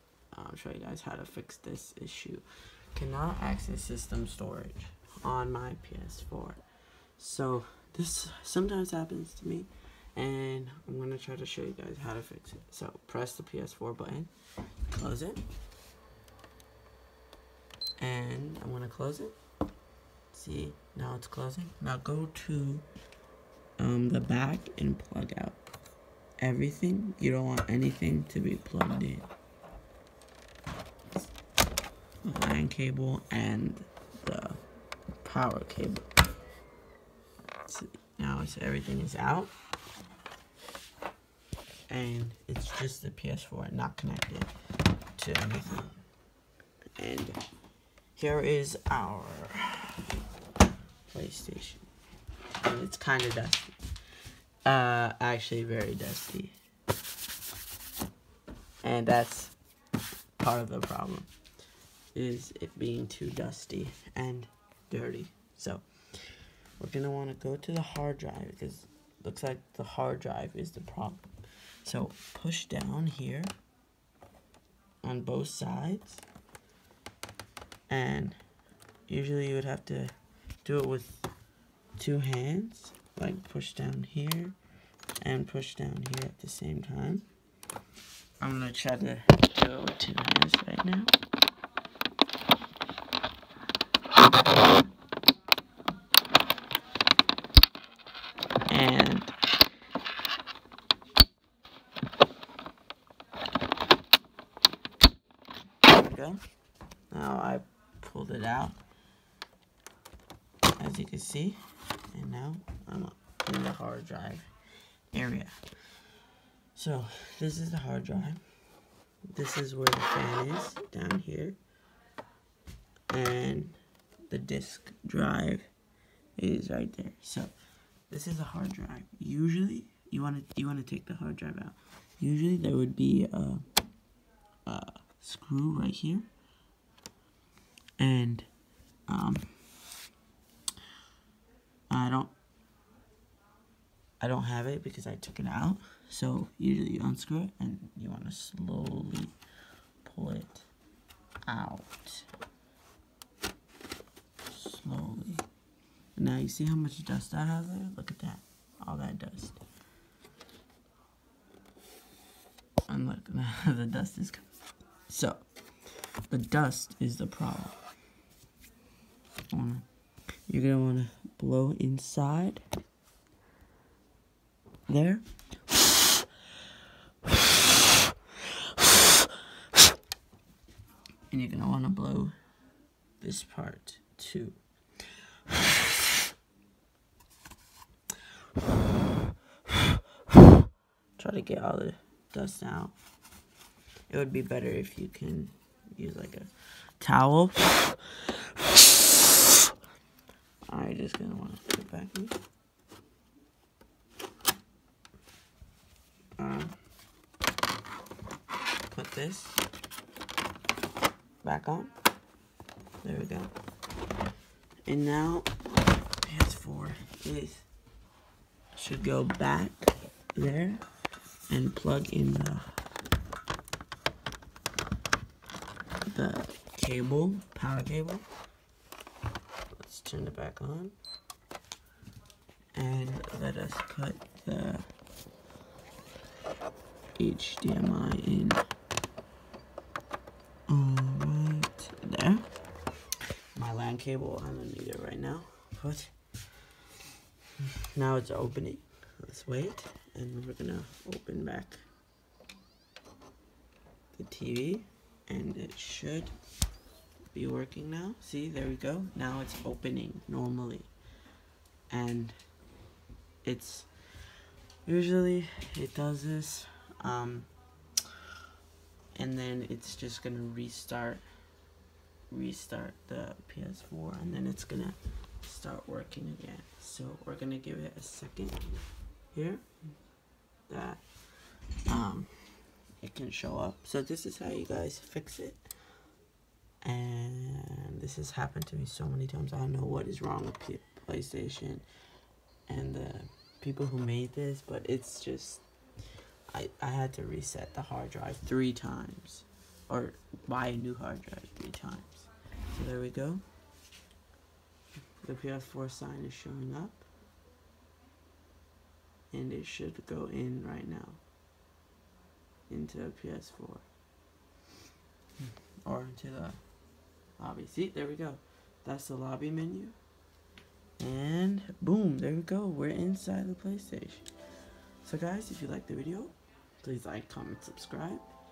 um, showing you guys how to fix this issue. Cannot access system storage on my PS4. So this sometimes happens to me and I'm going to try to show you guys how to fix it. So press the PS4 button, close it, and I'm going to close it. See, now it's closing. Now go to um, the back and plug out everything. You don't want anything to be plugged in. The LAN cable and the power cable. So now it's everything is out. And it's just the PS4 not connected to anything. And here is our PlayStation. And it's kind of dusty. Uh, actually very dusty. And that's part of the problem. Is it being too dusty and dirty. So, we're going to want to go to the hard drive because looks like the hard drive is the problem. So, push down here on both sides. And usually you would have to do it with two hands like push down here and push down here at the same time. I'm gonna try to with two hands right now. And there we go. Now I pulled it out as you can see and now I'm in the hard drive area. So this is the hard drive. This is where the fan is down here. And the disk drive is right there. So this is a hard drive. Usually you want to you want to take the hard drive out. Usually there would be a, a screw right here. And um I don't I don't have it because I took it out. So usually you unscrew it and you want to slowly pull it out. Slowly. now you see how much dust I have there? Look at that. All that dust. And look, the dust is coming. So, the dust is the problem. You're going to want to blow inside there. And you're going to want to blow this part too. Try to get all the dust out. It would be better if you can use like a towel. I'm just gonna want to put it back in. Um, put this back on. There we go. And now PS4 is should go back there and plug in the the cable, power cable. Let's turn it back on. And let us put the HDMI in. Cable, I don't need it right now. But now it's opening. Let's wait, and we're gonna open back the TV, and it should be working now. See, there we go. Now it's opening normally. And it's usually it does this um, and then it's just gonna restart restart the PS4 and then it's gonna start working again. So we're gonna give it a second here that um it can show up. So this is how you guys fix it. And this has happened to me so many times. I don't know what is wrong with PlayStation and the people who made this but it's just I, I had to reset the hard drive three times. Or buy a new hard drive times. So there we go. The PS4 sign is showing up. And it should go in right now. Into a PS4. Hmm. Or into the lobby. See, there we go. That's the lobby menu. And boom, there we go. We're inside the PlayStation. So guys, if you liked the video, please like, comment, subscribe,